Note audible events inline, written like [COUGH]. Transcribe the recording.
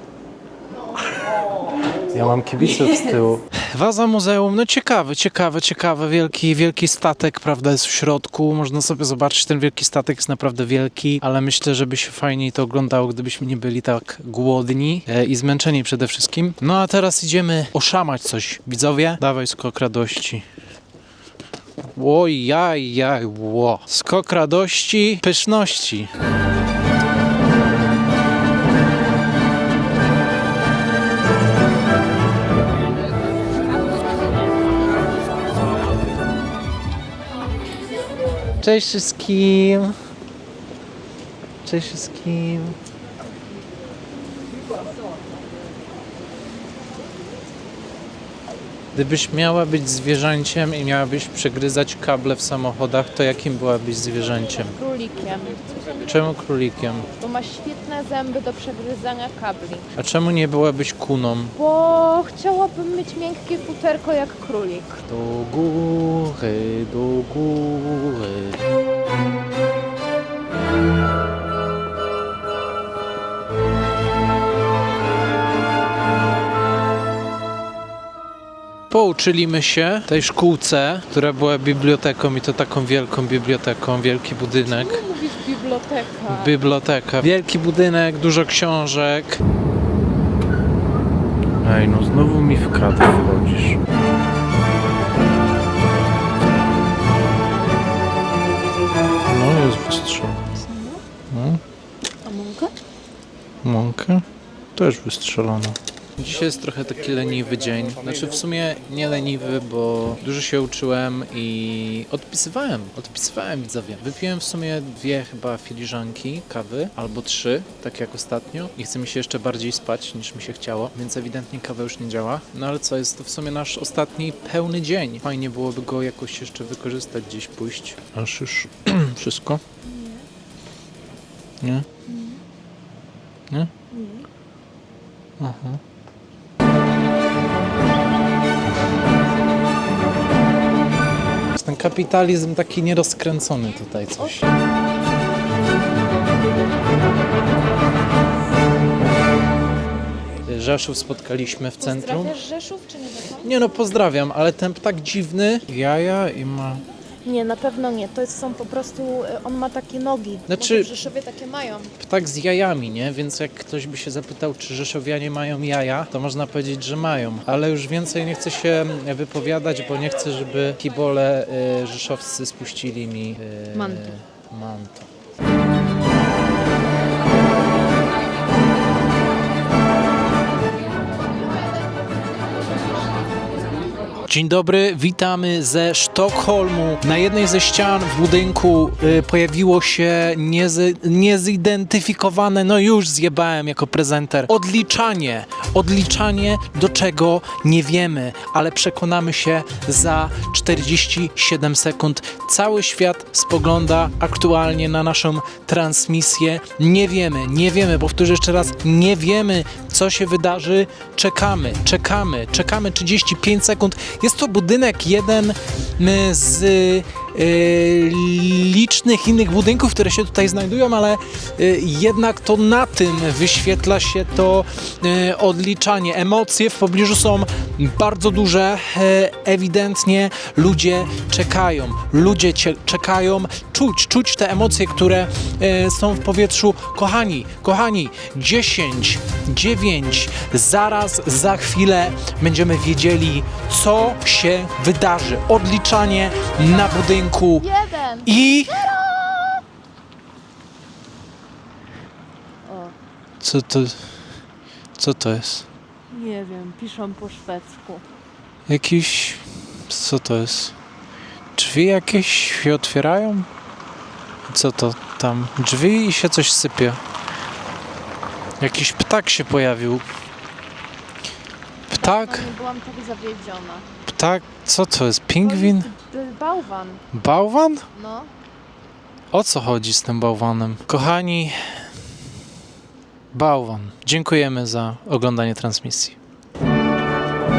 Mam kibiców z tyłu. Waza muzeum, no ciekawy, ciekawy, ciekawy, wielki, wielki statek, prawda, jest w środku, można sobie zobaczyć, ten wielki statek jest naprawdę wielki, ale myślę, żeby się fajniej to oglądało, gdybyśmy nie byli tak głodni e, i zmęczeni przede wszystkim. No a teraz idziemy oszamać coś, widzowie, dawaj skok radości. Oj, jaj, jaj, ło. Skok radości, pyszności. Cześć wszystkim. Cześć wszystkim. Gdybyś miała być zwierzęciem i miałabyś przegryzać kable w samochodach, to jakim byłabyś zwierzęciem? Królikiem. Czemu królikiem? Bo ma świetne zęby do przegryzania kabli. A czemu nie byłabyś kuną? Bo chciałabym mieć miękkie futerko jak królik. Do góry, do góry. Pouczyliśmy się w tej szkółce, która była biblioteką i to taką wielką biblioteką, wielki budynek. Mówisz biblioteka. Biblioteka. Wielki budynek, dużo książek. Ej, no znowu mi w kadr wchodzisz. No jest wystrzał. No, A mąka? mąkę też wystrzelono. Dzisiaj jest trochę taki leniwy dzień. Znaczy w sumie nie leniwy, bo dużo się uczyłem i odpisywałem, odpisywałem widzowie. Wypiłem w sumie dwie chyba filiżanki kawy, albo trzy, tak jak ostatnio. I chce mi się jeszcze bardziej spać niż mi się chciało, więc ewidentnie kawa już nie działa. No ale co, jest to w sumie nasz ostatni pełny dzień. Fajnie byłoby go jakoś jeszcze wykorzystać, gdzieś pójść. Aż już [CLEARS THROAT] wszystko? Nie. Nie? Aha. Jest Ten kapitalizm taki nierozkręcony tutaj coś. Rzeszów spotkaliśmy w centrum. Rzeszów czy nie? Nie no, pozdrawiam, ale ten tak dziwny. Jaja i ma... Nie, na pewno nie. To są po prostu, e, on ma takie nogi. Znaczy- Może w Rzeszowie takie mają. Ptak z jajami, nie? Więc jak ktoś by się zapytał, czy Rzeszowianie mają jaja, to można powiedzieć, że mają. Ale już więcej nie chcę się wypowiadać, bo nie chcę, żeby kibole y, rzeszowscy spuścili mi y, Manto. manto. Dzień dobry, witamy ze Sztokholmu. Na jednej ze ścian w budynku y, pojawiło się niez, niezidentyfikowane, no już zjebałem jako prezenter, odliczanie. Odliczanie do czego nie wiemy, ale przekonamy się za 47 sekund. Cały świat spogląda aktualnie na naszą transmisję. Nie wiemy, nie wiemy, powtórzę jeszcze raz, nie wiemy, co się wydarzy. Czekamy, czekamy, czekamy 35 sekund. Jest to budynek jeden z y, licznych innych budynków, które się tutaj znajdują, ale y, jednak to na tym wyświetla się to y, odliczanie. Emocje w pobliżu są bardzo duże. E, Ewidentnie ludzie czekają. Ludzie czekają. Czuć, czuć te emocje, które e, są w powietrzu. Kochani, kochani, 10, 9, zaraz, za chwilę będziemy wiedzieli, co się wydarzy. Odliczanie na budynku. I. O, Co to. Co to jest? nie wiem, piszą po szwedzku. Jakiś. Co to jest? Drzwi jakieś się otwierają? Co to tam? Drzwi i się coś sypie. Jakiś ptak się pojawił. Ptak? No, nie byłam tak zawiedziona. Ptak? Co to jest? Pingwin? Jest bałwan. Bałwan? No. O co chodzi z tym bałwanem? Kochani, bałwan. Dziękujemy za oglądanie transmisji.